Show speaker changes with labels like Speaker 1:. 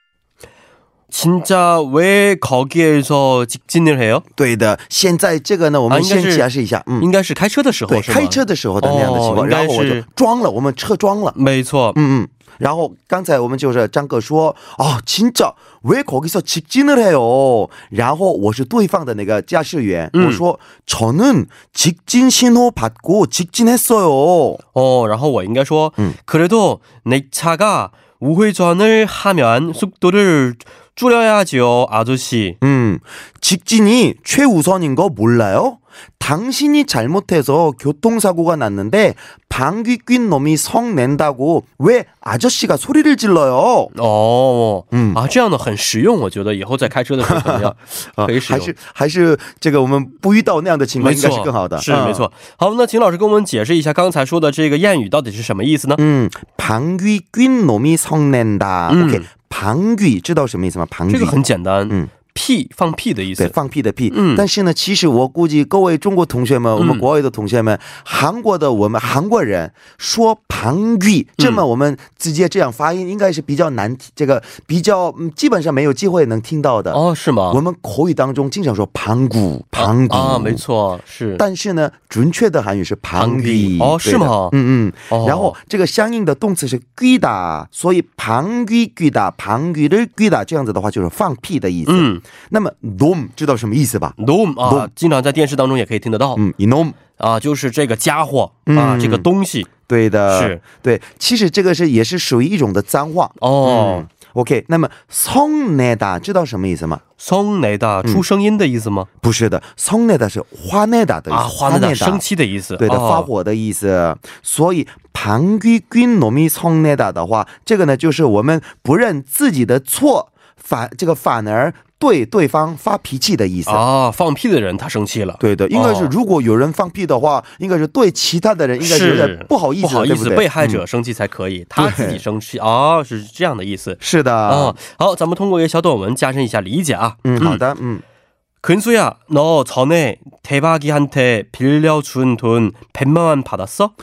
Speaker 1: 진짜 왜 거기에서 직진을 해요?
Speaker 2: 对的。现在这个呢，我
Speaker 1: 啊
Speaker 2: 们
Speaker 1: 应该
Speaker 2: 先
Speaker 1: 是
Speaker 2: 解释一下。嗯，
Speaker 1: 应该是开车的时候
Speaker 2: 对，
Speaker 1: 是吗？
Speaker 2: 开车的时候的那样的情
Speaker 1: 哦
Speaker 2: 况，
Speaker 1: 应该
Speaker 2: 然后我就是装了，我们车装了。
Speaker 1: 没错，
Speaker 2: 음, 음. 然后刚才我们就是张哥说，啊， 진짜 왜 거기서 직진을 해요? 然后我是对方的那个驾驶员，
Speaker 1: 음.
Speaker 2: 我说 저는 직진 신호 받고 직진했어요.
Speaker 1: 哦，然后我应该说，
Speaker 2: 嗯
Speaker 1: 그래도내차가 우회전을 하면 속도를 줄여야죠, 아저씨.
Speaker 2: 음, 직진이 최우선인 거 몰라요? 당신이 잘못해서 교통사고가 났는데 방귀 뀐 놈이 성 낸다고 왜 아저씨가 소리를 질러요?
Speaker 1: 哦，
Speaker 2: 嗯
Speaker 1: 啊，这样的很实用，我觉得以后在开车的时候怎么 样可以使
Speaker 2: 아，
Speaker 1: 用。没错，
Speaker 2: 哦还是还是这个我们不遇到那样的情况应该是更好的，嗯
Speaker 1: 是没错。好，那秦老师跟我们解释一下刚才说的这个谚语到底是什么意思呢？
Speaker 2: 음, 방귀 뀐 놈이 성낸다.
Speaker 1: 음.
Speaker 2: 오케이. 방귀, 知道什么意思吗?
Speaker 1: 嗯
Speaker 2: 방귀.
Speaker 1: 这个很简单，
Speaker 2: 嗯，
Speaker 1: 屁放屁的意
Speaker 2: 对，
Speaker 1: 思。
Speaker 2: 放屁的屁。
Speaker 1: 嗯
Speaker 2: 但是呢，其实我估计各位中国同学们，我们国外的同学
Speaker 1: 嗯
Speaker 2: 们，韩国的我们韩国人说旁语，这么我们直接这样发音，应该是比较难，这个比较、嗯、基本上没有机会能听到的。
Speaker 1: 哦，是吗
Speaker 2: 我？们口语当中经常说盘古，盘古
Speaker 1: 啊，没。错，是。
Speaker 2: 但是呢，准确的韩语是旁
Speaker 1: 旁
Speaker 2: 语
Speaker 1: 语哦
Speaker 2: 对
Speaker 1: 是
Speaker 2: 的
Speaker 1: 吗
Speaker 2: 嗯嗯，
Speaker 1: 哦
Speaker 2: 然后这个相应的动词是귀다，所以旁귀귀다，旁귀를귀다，这样子的话就是放屁的意思。
Speaker 1: 嗯，
Speaker 2: 那么 dom 知道什么意思吧？
Speaker 1: dom 啊
Speaker 2: dom ，
Speaker 1: 经常在电视当中也可以听得到。
Speaker 2: 嗯，inom，
Speaker 1: 啊，就是这个家伙啊，
Speaker 2: 嗯
Speaker 1: 这个东西
Speaker 2: 对的，
Speaker 1: 是
Speaker 2: 对。其实这个是也是属于一种的脏话。
Speaker 1: 哦
Speaker 2: 嗯。OK，那么 song n e d a 知道什么意思吗？
Speaker 1: 松雷的出声音的意思吗？
Speaker 2: 不是的，song n e d a 是花 n e d a 的意思，
Speaker 1: 啊，花那的
Speaker 2: 화내다
Speaker 1: 生气的意思，
Speaker 2: 对的，
Speaker 1: 哦
Speaker 2: 发火的意思。所以旁귀균놈이성내다的话，这个呢就是我们不认自己的错，反这个反而对对方发脾气的意思。
Speaker 1: 啊，放屁的人他生气了，
Speaker 2: 对的，应该是
Speaker 1: 哦
Speaker 2: 如果有人放屁的话，应该是对其他的人应该是有点不好意
Speaker 1: 不
Speaker 2: 思，
Speaker 1: 好意
Speaker 2: 对不
Speaker 1: 思，
Speaker 2: 对
Speaker 1: 被害
Speaker 2: 嗯
Speaker 1: 者生气才可以，他自己生气啊，是这样的意思
Speaker 2: 是的，
Speaker 1: 啊。好，咱们通过一个小短文加深一下理解啊。
Speaker 2: 嗯，好的，嗯，
Speaker 1: 근수야, 너 전에 대박이한테 빌려준 돈 100만 원 받았어?